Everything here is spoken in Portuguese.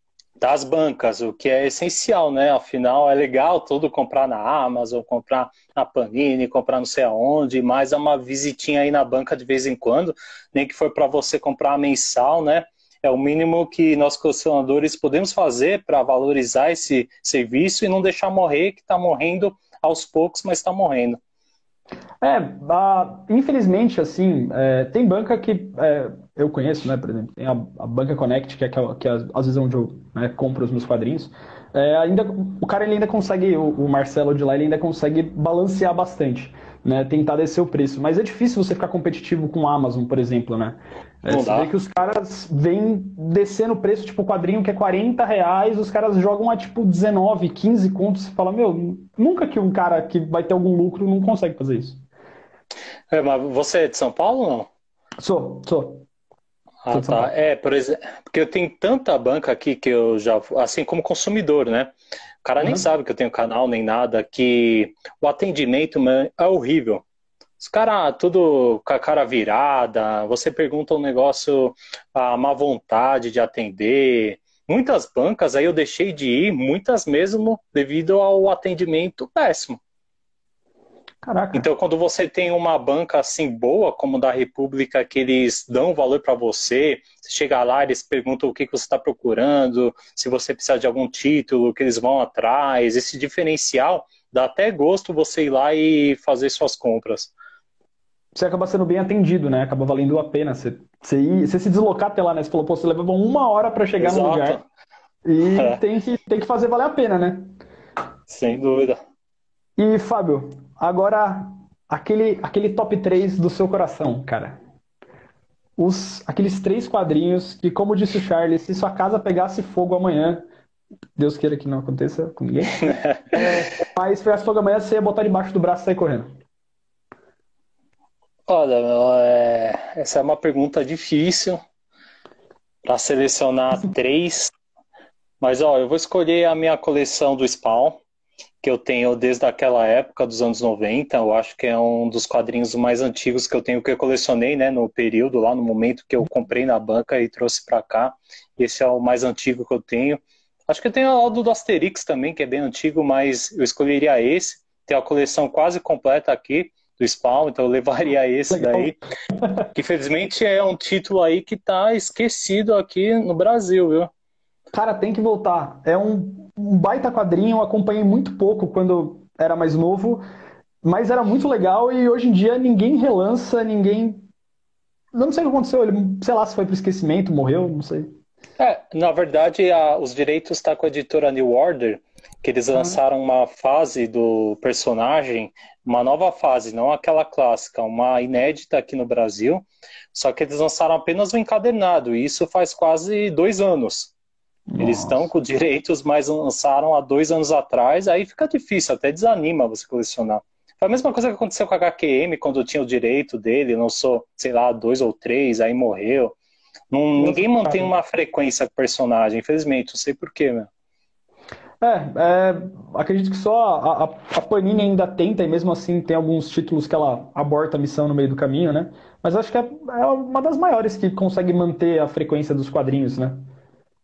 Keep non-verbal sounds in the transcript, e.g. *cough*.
das bancas, o que é essencial, né? Afinal, é legal tudo comprar na Amazon, comprar na Panini, comprar não sei aonde, mas é uma visitinha aí na banca de vez em quando, nem que for para você comprar mensal, né? É o mínimo que nós colecionadores podemos fazer para valorizar esse serviço e não deixar morrer, que está morrendo aos poucos, mas está morrendo. É, a, infelizmente, assim, é, tem banca que é, eu conheço, né, por exemplo, tem a, a Banca Connect, que é, que, que às vezes é onde eu né, compro os meus quadrinhos, é, ainda, o cara ele ainda consegue, o, o, Marcelo de lá, ele ainda consegue balancear bastante, né, tentar descer o preço, mas é difícil você ficar competitivo com a Amazon, por exemplo, né, é, você vê que os caras vêm descendo o preço, tipo, o quadrinho que é 40 reais, os caras jogam a tipo 19, 15 contos. Você fala, meu, nunca que um cara que vai ter algum lucro não consegue fazer isso. É, mas você é de São Paulo ou não? Sou, sou. Ah, tá. É, por exemplo, porque eu tenho tanta banca aqui que eu já, assim como consumidor, né? O cara uhum. nem sabe que eu tenho canal nem nada, que o atendimento é horrível. Os caras tudo com a cara virada, você pergunta um negócio, a má vontade de atender. Muitas bancas aí eu deixei de ir, muitas mesmo devido ao atendimento péssimo. Caraca. Então, quando você tem uma banca assim boa, como da República, que eles dão valor para você, você chega lá, eles perguntam o que, que você está procurando, se você precisa de algum título, que eles vão atrás, esse diferencial dá até gosto você ir lá e fazer suas compras você acaba sendo bem atendido, né? Acaba valendo a pena você, você, ir, você se deslocar até lá, né? Você falou, pô, você leva uma hora para chegar Exato. no lugar. E *laughs* é. tem, que, tem que fazer valer a pena, né? Sem dúvida. E, Fábio, agora aquele, aquele top 3 do seu coração, cara. Os, aqueles três quadrinhos que, como disse o Charles, se sua casa pegasse fogo amanhã, Deus queira que não aconteça com ninguém, é, *laughs* mas se pegasse fogo amanhã, você ia botar debaixo do braço e sair correndo. Olha, é... essa é uma pergunta difícil para selecionar *laughs* três. Mas ó, eu vou escolher a minha coleção do Spawn, que eu tenho desde aquela época dos anos 90. Eu acho que é um dos quadrinhos mais antigos que eu tenho que eu colecionei, né, no período lá no momento que eu comprei na banca e trouxe para cá. Esse é o mais antigo que eu tenho. Acho que eu tenho o do Asterix também, que é bem antigo, mas eu escolheria esse. Tem a coleção quase completa aqui do Spawn, então eu levaria *laughs* esse daí. Que infelizmente é um título aí que tá esquecido aqui no Brasil, viu? Cara, tem que voltar. É um, um baita quadrinho, eu acompanhei muito pouco quando era mais novo. mas era muito legal e hoje em dia ninguém relança, ninguém. Eu não sei o que aconteceu, ele, sei lá se foi pro esquecimento, morreu, não sei. É, na verdade, a, os direitos estão tá com a editora New Order, que eles uhum. lançaram uma fase do personagem, uma nova fase, não aquela clássica, uma inédita aqui no Brasil, só que eles lançaram apenas o encadernado, e isso faz quase dois anos. Nossa. Eles estão com direitos, mas lançaram há dois anos atrás, aí fica difícil, até desanima você colecionar. Foi a mesma coisa que aconteceu com a HQM, quando tinha o direito dele, lançou, sei lá, dois ou três, aí morreu. Não, ninguém mantém uma frequência com o personagem, infelizmente, não sei porquê, meu. É, é, acredito que só a, a, Panini ainda tenta, e mesmo assim tem alguns títulos que ela aborta a missão no meio do caminho, né? Mas acho que é, é uma das maiores que consegue manter a frequência dos quadrinhos, né?